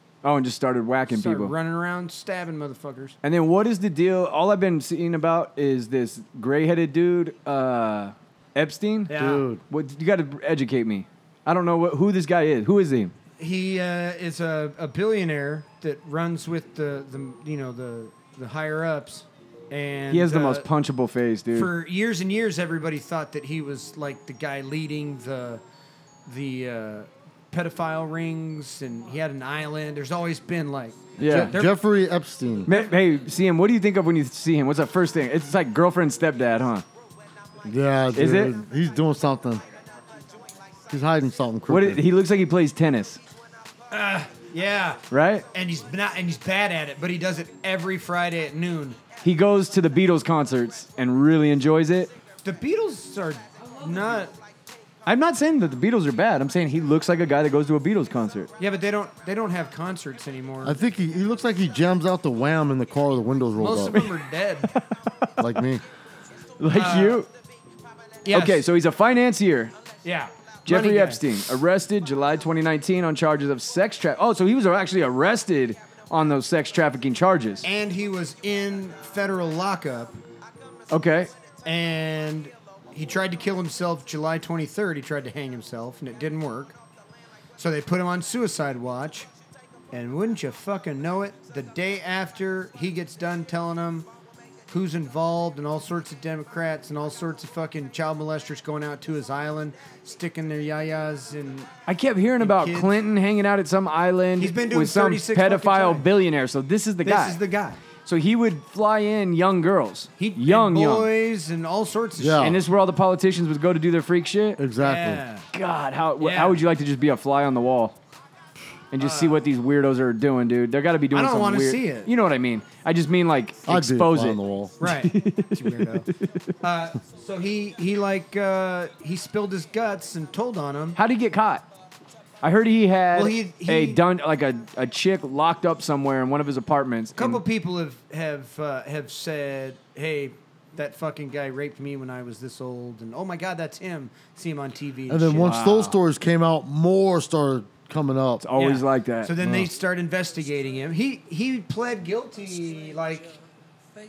Oh, and just started whacking Started people. running around stabbing motherfuckers. And then, what is the deal? All I've been seeing about is this gray headed dude, uh, Epstein. Yeah. Dude. What, you got to educate me. I don't know what, who this guy is. Who is he? He uh, is a, a billionaire that runs with the, the you know the the higher ups, and He has the uh, most punchable face, dude. For years and years, everybody thought that he was like the guy leading the the uh, pedophile rings, and he had an island. There's always been like yeah. They're- Jeffrey Epstein. Ma- Hey, CM, what do you think of when you see him? What's the first thing? It's like girlfriend, stepdad, huh? Yeah, dude. Is it? He's doing something. He's hiding something. What crooked. is, he looks like he plays tennis, yeah, right? and he's not and he's bad at it, but he does it every Friday at noon. He goes to the Beatles concerts and really enjoys it. The Beatles are not I'm not saying that the Beatles are bad. I'm saying he looks like a guy that goes to a Beatles concert. yeah, but they don't they don't have concerts anymore. I think he, he looks like he jams out the wham in the car. The windows rolled Most of up, them are dead. like me. Like you. Uh, Yes. Okay, so he's a financier. yeah, Money Jeffrey guy. Epstein, arrested July 2019 on charges of sex trafficking. Oh, so he was actually arrested on those sex trafficking charges. and he was in federal lockup, Okay. and he tried to kill himself July 23rd. He tried to hang himself, and it didn't work. So they put him on suicide watch, and wouldn't you fucking know it? The day after he gets done telling them who's involved and all sorts of Democrats and all sorts of fucking child molesters going out to his island, sticking their yayas and I kept hearing about kids. Clinton hanging out at some island He's been doing with some 36 fucking pedophile times. billionaire. So this is the this guy. is the guy. so he would fly in young girls. He young, and young. boys and all sorts of Yeah. shit. And this is where all the politicians would go to do their freak shit. Exactly. Yeah. God, how wh- Uh, Yeah. Uh, how would you like to just be a fly on the wall and just see what these weirdos are doing, dude? They got to be doing I don't some wanna weird. see it. You know what I mean? I just mean like I'd be expose it. fly Oh, on the wall. Right. It's weirdo. Uh, so he he like uh, he spilled his guts and told on him. How would he get caught? I heard he had Well, he- a he- dun like a, a chick locked up somewhere in one of his apartments. A couple and- people have have uh, have said, "Hey, that fucking guy raped me when I was this old," and "Oh my god, that's him." See him on TV. And, And then shit. once those stories came out, more started coming up. it's always Yeah. like that. So then they start investigating him. He he pled guilty like